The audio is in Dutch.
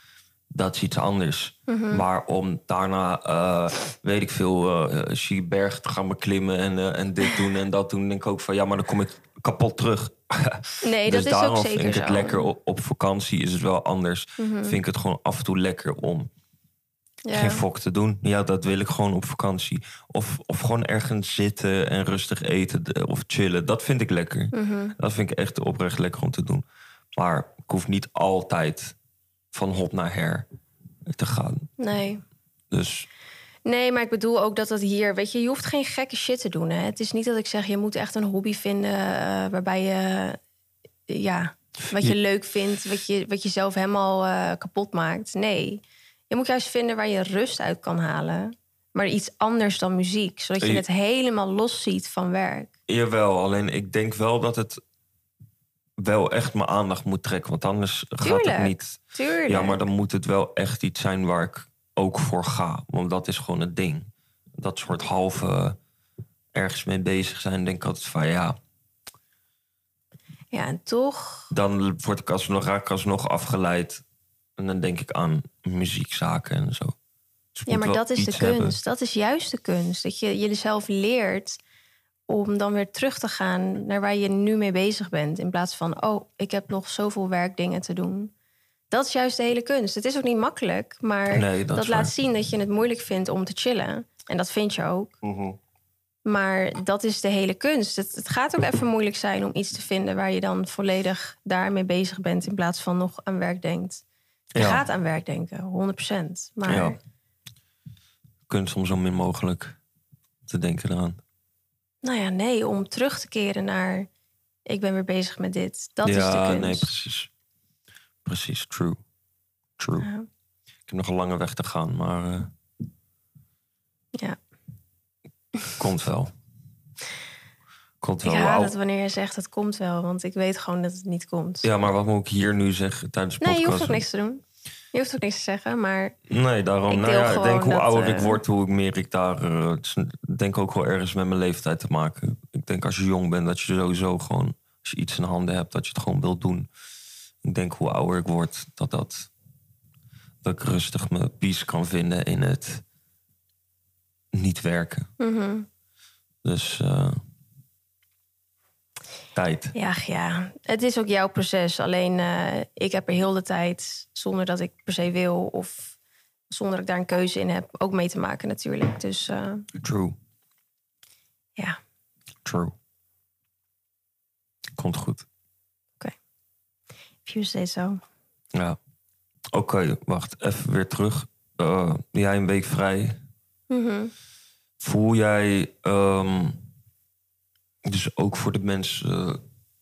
Dat is iets anders. Maar om daarna, eh, weet ik veel, eh, eh Schieberg te gaan beklimmen en, eh, en dit doen en dat doen, denk ik ook van ja, maar dan kom ik kapot terug. Nee, dus dat is daarom ook zeker vind ik het zo. Mhm. lekker op, op vakantie is het wel anders. Vind ik het gewoon af en toe lekker om Ja. geen fok te doen. Ja, dat wil ik gewoon op vakantie. Of, of gewoon ergens zitten en rustig eten eh, of chillen. Dat vind ik lekker. Mhm. Dat vind ik echt oprecht lekker om te doen. Maar ik hoef niet altijd van hop naar her te gaan. Nee. Dus Nee, maar ik bedoel ook dat dat hier, weet je, je hoeft geen gekke shit te doen. Hè? Het is niet dat ik zeg, je moet echt een hobby vinden eh, waarbij je, eh, ja, wat je Je- leuk vindt, wat je, wat je zelf helemaal eh, kapot maakt. Nee, je moet juist vinden waar je rust uit kan halen. Maar iets anders dan muziek, zodat je Eh, je- het helemaal los ziet van werk. Jawel, alleen ik denk wel dat het wel echt mijn aandacht moet trekken. Want anders gaat Tuurlijk, het niet. Tuurlijk. Ja, maar dan moet het wel echt iets zijn waar ik ook voor ga. Want dat is gewoon het ding. Dat soort halve ergens mee bezig zijn, denk ik altijd van ja. Ja, en toch. Dan word ik alsnog, raak ik alsnog afgeleid. En dan denk ik aan muziekzaken en zo. Dus het Ja, moet maar wel dat is de iets kunst. hebben. Dat is juist de kunst. Dat je jezelf leert om dan weer terug te gaan naar waar je nu mee bezig bent. In plaats van, oh, ik heb nog zoveel werkdingen te doen. Dat is juist de hele kunst. Het is ook niet makkelijk, maar Nee, dat dat, is laat waar. zien dat je het moeilijk vindt om te chillen. En dat vind je ook. Mhm. Maar dat is de hele kunst. Het, het gaat ook even moeilijk zijn om iets te vinden waar je dan volledig daarmee bezig bent. In plaats van nog aan werk denkt. Je Ja. gaat aan werk denken, 100%. Maar Ja. Kunst om zo min mogelijk te denken eraan. Nou ja, nee, om terug te keren naar ik ben weer bezig met dit. Dat is ja, de nee, kunst. precies. Precies, true. True. Ja. Ik heb nog een lange weg te gaan, maar eh, Ja. komt wel. Komt Ik wel. haat Wauw. het wanneer je zegt het komt wel, want ik weet gewoon dat het niet komt. Ja, maar wat moet ik hier nu zeggen tijdens de nee, podcast? je hoeft ook niks te doen. Je hoeft ook niks te zeggen, maar Nee, daarom. Ik nou deel ja, ik gewoon denk hoe dat, ouder eh, ik word, hoe meer ik daar... eh, het is- ik denk ook wel ergens met mijn leeftijd te maken. Ik denk als je jong bent, dat je sowieso gewoon... Als je iets in handen hebt, dat je het gewoon wilt doen. Ik denk hoe ouder ik word, dat dat... Dat ik rustig mijn peace kan vinden in het niet werken. mhm. Dus eh, tijd. ja, ach ja. Het is ook jouw proces. Alleen eh, ik heb er heel de tijd, zonder dat ik per se wil of zonder dat ik daar een keuze in heb, ook mee te maken natuurlijk. Dus eh, True, ja, true. Komt goed. if you say so. Ja. Oké, wacht. Even weer terug. Eh, jij een week vrij. Mhm. Voel jij... ehm, dus ook voor de mensen eh,